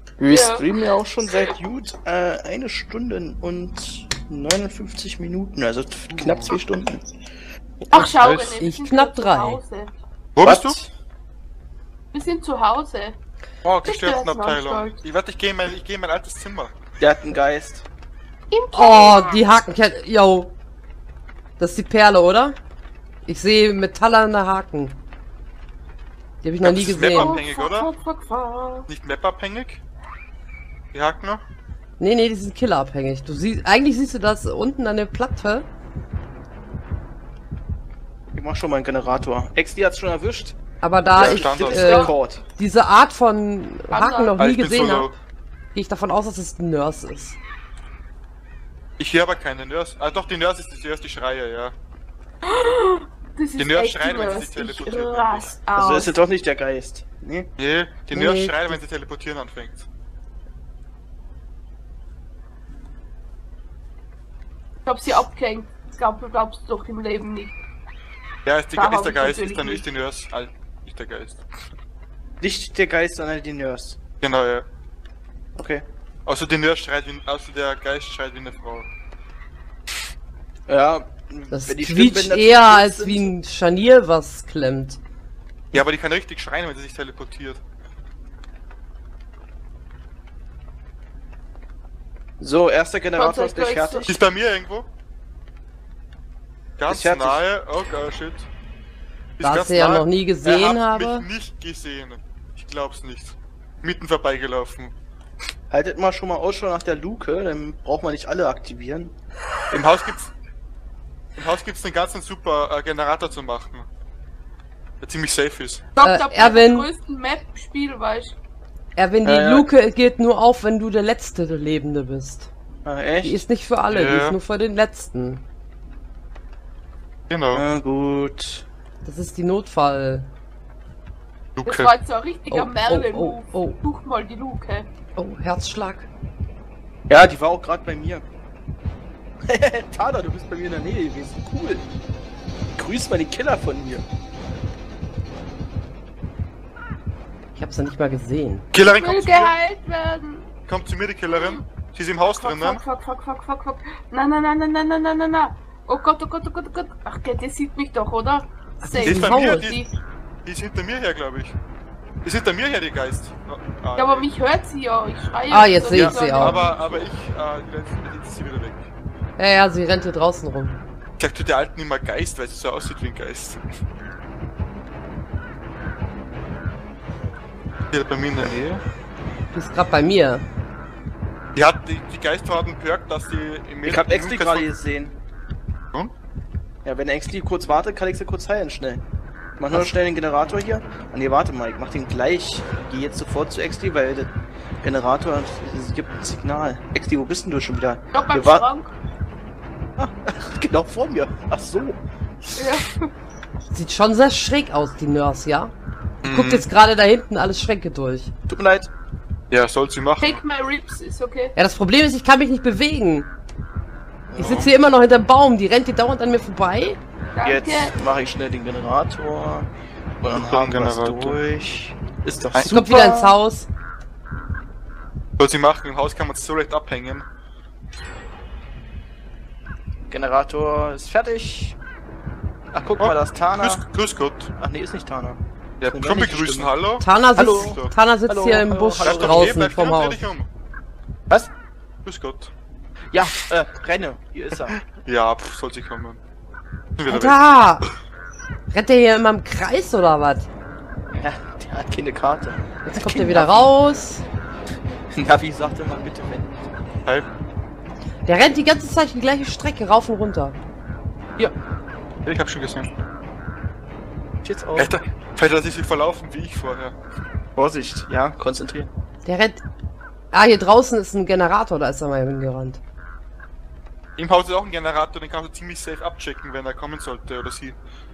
Wir Ja. streamen ja auch schon seit gut äh, eine Stunde und 59 Minuten, also knapp zwei Stunden. Ach schau. René, wir Ich sind knapp zu drei. Hause. Wo bist du? Wir sind zu Hause. Oh, Gestörtenabteilung. Ich warte, ich gehe in, mein- ich geh in mein altes Zimmer. Der hat einen Geist. Im Oh, die Hakenkette. Yo. Das ist die Perle, oder? Ich sehe metallerne Haken. Die habe ich noch Das nie ist gesehen. Mapper. abhängig, Fuck, oder? Fuck, fuck, fuck. Nicht mapabhängig? Die Haken Nee, nee, die sind killerabhängig. Du siehst, eigentlich siehst du das unten an der Platte. Ich mach schon mal einen Generator. XD hat's schon erwischt. Aber da Ja, ich äh, Rekord. diese Art von Haken noch nie gesehen solo. habe, gehe ich davon aus, dass es ein Nurse ist. Ich höre aber keine Nurse. Ah, doch, die Nurse ist die Nurse, die Schreie, ja. Das Die Nerds echt schreien, wenn sie sich Ich teleportieren, Also aus. ist es doch nicht der Geist. Nee. Nee, die Nurse nee, schreit, die- wenn sie teleportieren anfängt. Ich hab sie abgehängt. Das glaub, glaubst du doch im Leben nicht. Ja, ist, die, Da ist der Geist, ist, dann, nicht. ist die Nurse. Ah, nicht der Geist. Nicht der Geist, sondern die Nurse. Genau, ja. Okay. Außer die Nurse schreit wie, außer der Geist schreit wie eine Frau. Ja, Das wenn die quietscht eher als sind- wie ein Scharnier, was klemmt. Ja, aber die kann richtig schreien, wenn sie sich teleportiert. So, erster Generator ist gleich fertig. Die ist bei mir irgendwo. Ganz Ist nahe. Oh god, shit. Ist Da ganz ich ja noch nie gesehen er hat habe. mich nicht gesehen. Ich glaub's nicht. Mitten vorbeigelaufen. Haltet mal schon mal Ausschau nach der Luke, dann braucht man nicht alle aktivieren. Im Haus gibt's. Im Haus gibt's einen ganzen super äh, Generator zu machen. Der ziemlich safe ist. Ich glaub, Äh, Erwin. Map-Spiel, weißt Erwin, die ja. Luke geht nur auf, wenn du der letzte Lebende bist. Ah, Die echt? ist nicht für alle, die Ja. ist nur für den letzten. Genau. Na gut. Das ist die Notfall. Das Luke. war jetzt so ein richtiger Oh, Merle-Move. oh, oh, Such mal die Luke. Oh, Herzschlag. Ja, die war auch gerade bei mir. Tada, du bist bei mir in der Nähe gewesen. Cool. Grüß mal die Killer von mir. Ich hab's ja nicht mal gesehen. Killerin kommt zu mir. geheilt werden. Kommt zu mir, die Killerin. Sie ist im Haus Fuck, drinnen. fuck, fuck, fuck, fuck, fuck, fuck. Nein, nein, nein, nein, nein, nein, nein, nein, nein. Oh Gott, oh Gott, oh Gott, oh Gott. Ach, der, der sieht mich doch, oder? die Die ist bei mir, Die, die, ist hinter mir her, glaube ich. Die ist hinter mir her, die Geist. Ah, ja, aber mich hört sie ja. Ich schreie. Ah, jetzt so sehe ich sie auch. Aber, aber ich, äh, jetzt, jetzt ist sie wieder weg. Ja, ja, sie rennt hier draußen rum. Ich sag zu der Alten immer Geist, weil sie so aussieht wie ein Geist. Hier bei mir in der Nähe. Die ist gerade bei mir. Die hat, die, die Geister einen Perk, dass die im Ich hab Lukas gerade gesehen. Hm? Ja, wenn XD kurz wartet, kann ich sie kurz heilen, schnell. Ich mach nur schnell den Generator hier. Und nee, warte mal, ich mach den gleich. Geh jetzt sofort zu XD, weil der Generator es gibt ein Signal. XD, wo bist denn du schon wieder? Ich glaub, beim Wir genau vor mir. Ach so. Ja. Sieht schon sehr schräg aus, die Nurse, ja? Mhm. Guckt jetzt gerade da hinten alle Schränke durch. Tut mir leid. Ja, soll sie machen. Take my ribs, ist okay. Ja, das Problem ist, ich kann mich nicht bewegen. Ich sitze hier immer noch hinterm Baum, die rennt hier dauernd an mir vorbei. Danke. Jetzt mache ich schnell den Generator. Und dann haben wir das durch. Ist doch super. kommt wieder ins Haus. Soll sie machen. Im Haus kann man es so leicht abhängen. Generator ist fertig. Ach, guck Oh, mal, das ist Tana. Grüß, grüß Gott. Ach nee, ist nicht Tana. Ja, männliche begrüßen, Stimme. hallo? Tana sitzt, Hallo. Tana sitzt Hallo, hier im Busch draußen vom Haus. um. Was? Grüß Gott. Ja, äh, renne. Hier ist er. Ja, pff, soll sie kommen. Alter! Rennt der hier immer im Kreis oder was? Ja, der hat keine Karte. Jetzt kommt er wieder raus. Navi sagte mal bitte wenn. Hi. Der rennt die ganze Zeit die gleiche Strecke rauf und runter. Hier, Ja, Ich hab schon gesehen. jetzt auf. Alter, vielleicht hat er sich verlaufen wie ich vorher. Vorsicht, ja, konzentrieren. Der rennt. Ah, hier draußen ist ein Generator, da ist er mal hingerannt. Im Haus ist auch ein Generator, den kannst du ziemlich safe abchecken, wenn er kommen sollte oder sie.